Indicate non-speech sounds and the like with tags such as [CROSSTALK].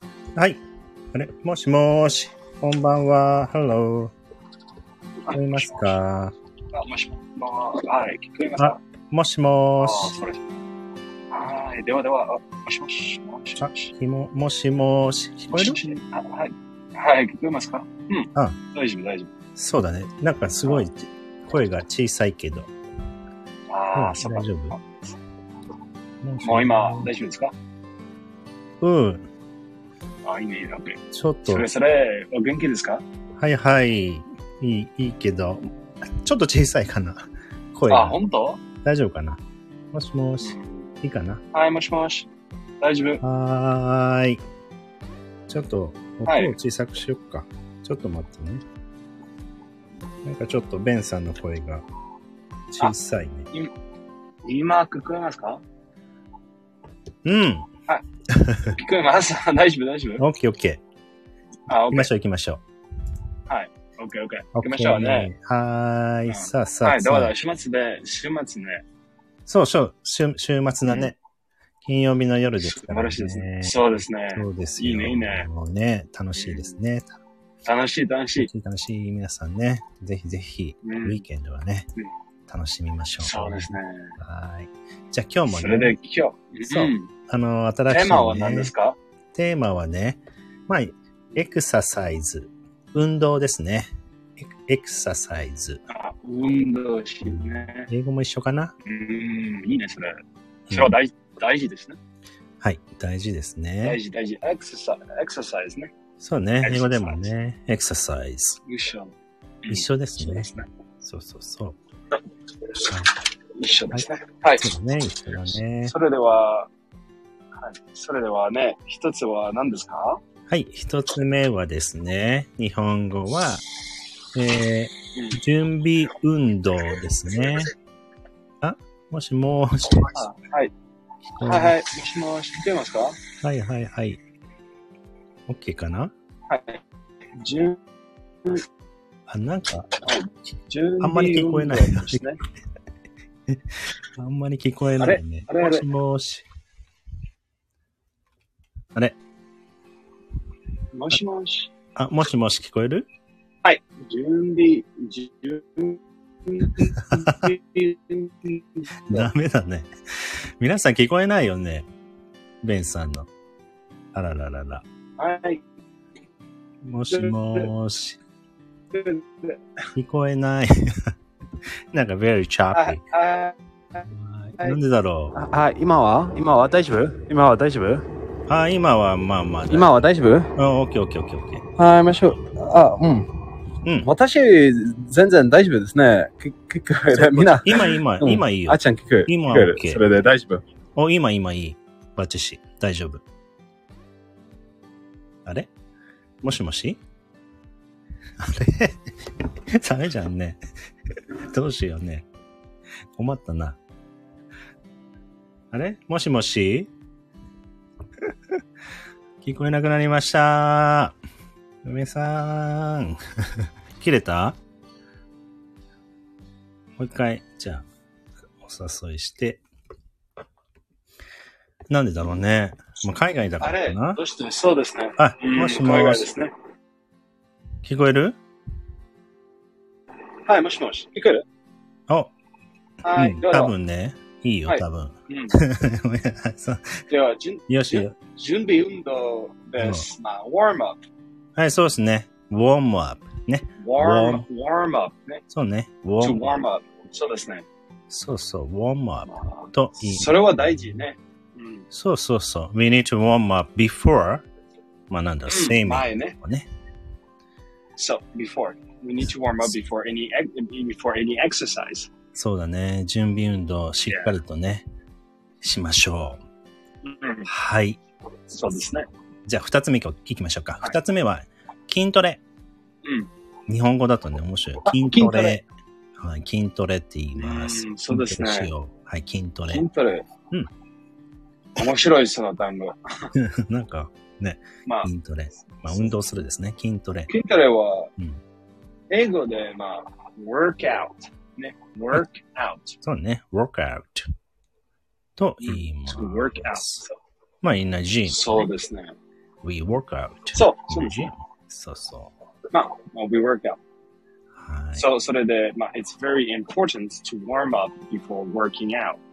はい。あれもしもーし。こんばんは。Hello。聞こえますかあ、もしも、まあ、はい、聞こえますかもしもーあし。それはい、ではでは、あもしもし、もしもし。ひももしもーし。聞こえるるはい、はい、聞こえますかうん。あ大丈夫、大丈そうだね。なんかすごい声が小さいけど。夫。あうあ、んそうか。大丈夫もう今、大丈夫ですかうん。あ、いいね、オッケー。ちょっとそれ、それ、お元気ですかはいはい。いい、いいけど。ちょっと小さいかな。声あ、が。本当大丈夫かなもしもーし。いいかなはい、もしもし。大丈夫。はーい。ちょっと、音はいを小さくしよっか。ちょっと待ってね。なんかちょっとベンさんの声が小さいね。今、聞こえますかうん。聞こえます。 [LAUGHS] 大丈夫、大丈夫。オッケーオッケー。あ、オ行きッケまーしょう行きましょオッケー、オッケー。う。行きましょう OK ね。。はーうい。んさあさあ。はい、どさうあだ、週末で、週末ね。そうそう。週週末だね。金曜日の夜です素か晴らね。らしいですね。そうですね。そうですよいいねいいねもうね、楽しいですね。楽しい、楽しい楽。しい、楽しい。皆さんね、ぜひぜひ、うウんィーケンドはねうん、楽しみましょう。そうですね。はい。じゃあ今日もね、それで今日、そうんあの、新しい、ね、テーマは何ですかテーマはね、まあ、エクササイズ。運動ですね。エクエクササイズ。あ運動しね。英語も一緒かなうん、いいね、それ。それは大,、大事ですね。はい。大事ですね大。事、大事。エクササイズ、エクササイズね。そうね。エクササイズ英語でもね、エクササイズ。一緒。うん一緒ですそうねで。すね。そうそうそう。一緒ですね。はい。そうだね。一緒だね。それでは、はい。それではね、一つは何ですかはい。一つ目はですね、日本語は、えうんー、準備運動ですね。あ、もしもし。あはい。うはんいはい。もしもし、聞こえますかは。はいはいはい。OK かない準あ、なんか、準あ備んまり聞こえない運動ですね。あんまり聞こえないね。あれあもれしもし。あれもしもし。あ、もしもし聞こえる準備、準備。ダメだね。皆さん聞こえないよね。ベンさんの。あらららら。はい。もしもし。聞こえない。なんか very choppy。あ [LAUGHS] はいなんでだろう。はい、今は今は大丈夫今は大丈夫あ、今はまあまあ。今は大丈夫あ、OK OK OK OK。はい、ましょう。あ、うん。うん。私、全然大丈夫ですね。き聞こえる。みんな。今今、うん今いいよあ。ちゃん聞こえる。今聞こえる OK それで大丈夫。お、今、今いい。バッチシ。大丈夫。あれもしもしあれダメじゃんね。どうしようね。困ったな。あれもしもし聞こえなくなりました。梅さん。切れたもう一回、じゃあ、お誘いして。なんでだろうね。まあ、海外だかあられかなど。うしてそうですね。あ、うんもし海も外しで。すね。聞こえるはい、もしもし。聞こえるあ、はうい。んでは多分ね。いいよは、い多分。 [LAUGHS] うんごめんなさいでは、準よしよ。準備運動です。まあ、ウォームアップ。はい、そうですね。ウォームアップ。ね。ウォーム、ウォームアップね。そうね。ウ to ォー warm ムアッ up そうですね。プ。そうそう、ウォームアッまプあといい。それは大事ね。うん。そうそうそう。We need to warm up before. まあなんだ、うん same. 前ね。ね。 So, before. We need to warm up before any, ex- before any exercise. そうだね。準備運動しっかりとね、しましょう。うん。はい。そうですね。じゃあ、二つ目いこいきましょうか。はい二つ目は、筋トレ。日本語だとね、面白い。あ筋ト筋トレレ。はい、筋トレって言いますう。んそうですね筋トレしようはい、筋トレ筋。トレ。うん。面白い、その単語。 [LAUGHS] なんか、まあ、筋トレ。まあ、運動するですね。筋トレ。筋トレはうん、英語で、まあ、workout。ね。workout。そうね。workout と言います。 to work out. So, まあ、in a gym. そうですね。 We work out. そう、そう in で a す gym. ね。そうそう。まあ、まあ we work out. はい。そう、それで、まあ、it's very important to warm up before working out.